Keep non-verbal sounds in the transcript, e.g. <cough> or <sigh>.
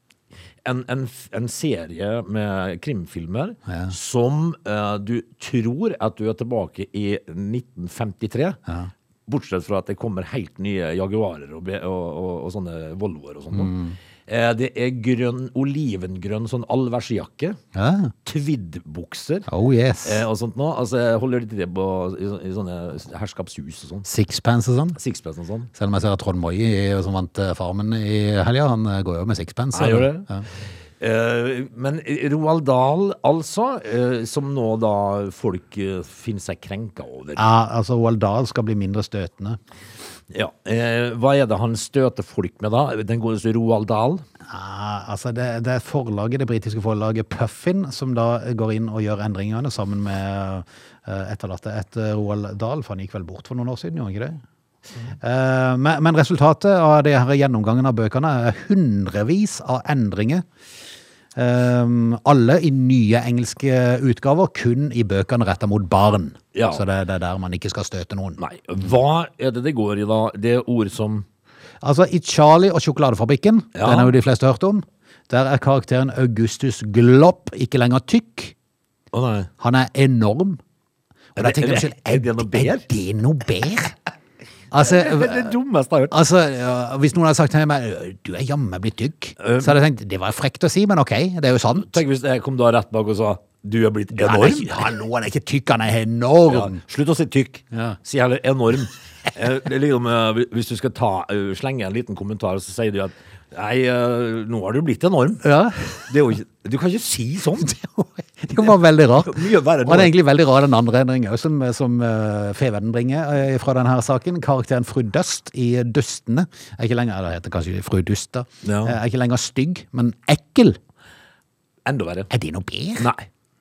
en, en, f- en serie med krimfilmer Ja. som eh, du tror at du er tilbake i 1953. Ja. Bortsett fra at det kommer helt nye Jaguarer og, be- og, og, og sånne Volvoer og sånn. Mm. Eh, det er grønn, olivengrønn sånn allværsjakke. Ja. Tviddbukser Oh yes. eh, og sånt nå. Altså, jeg holder litt til på i, så- i sånne herskapshus og sånn. Sixpence og sånn. Sixpence og sånn. Selv om jeg ser at Trond Moie, som vant eh, Farmen i helga, han eh, går jo med sixpence. Jeg gjør det. Ja. Eh, men Roald Dahl, altså, eh, som nå da folk eh, finner seg krenka over. Ja, altså Roald Dahl skal bli mindre støtende. Ja. Eh, hva er det han støter folk med, da? Den går jo Roald Dahl. Ja, altså det, det er forlaget, det britiske forlaget Puffin, som da går inn og gjør endringene sammen med eh, etterlatte etter Roald Dahl, for han gikk vel bort for noen år siden, gjorde han ikke det? Eh, men, men resultatet av det her gjennomgangen av bøkene er hundrevis av endringer. Eh, alle i nye engelske utgaver, kun i bøkene retta mot barn. Ja. Så det, det er der man ikke skal støte noen. Nei. Hva er det det går i, da? Det er ord som Altså, i Charlie og sjokoladefabrikken, Ja. den har jo de fleste hørt om, der er karakteren Augustus Glopp ikke lenger tykk. Å nei. Han er enorm. Og da det- tenker jeg er det- selv, er, er det noe er det noe bedre? Altså, <laughs> Det er det dummeste jeg har hørt. altså, ja, hvis noen hadde sagt til meg, du er jammen blitt tykk, så hadde jeg tenkt, det var frekt å si, men ok, det er jo sant. Tenk hvis jeg kom da rett bak og sa du er blitt Han er, enorm. ikke- hallo, han er ikke tykk, han er Ja. enorm. Slutt å si tykk. Ja. Si heller enorm. <laughs> Eh, Det er liksom, eh, hvis du skal ta, eh, slenge en liten kommentar, så sier du at Nei, eh, nå har du blitt enorm. Ja. Det er jo ikke, du kan ikke si sånn. sånt! Det var veldig rart. Mye verre Og det er nå. egentlig veldig rar den andre endringen også, som, som eh, Fevennen bringer eh, fra denne her saken. Karakteren fru Dust i Dustene er ikke lenger, eller heter kanskje fru Dust da, Ja. Eh, er ikke lenger stygg, men ekkel. Enda verre. Er det noe bedre? Nei.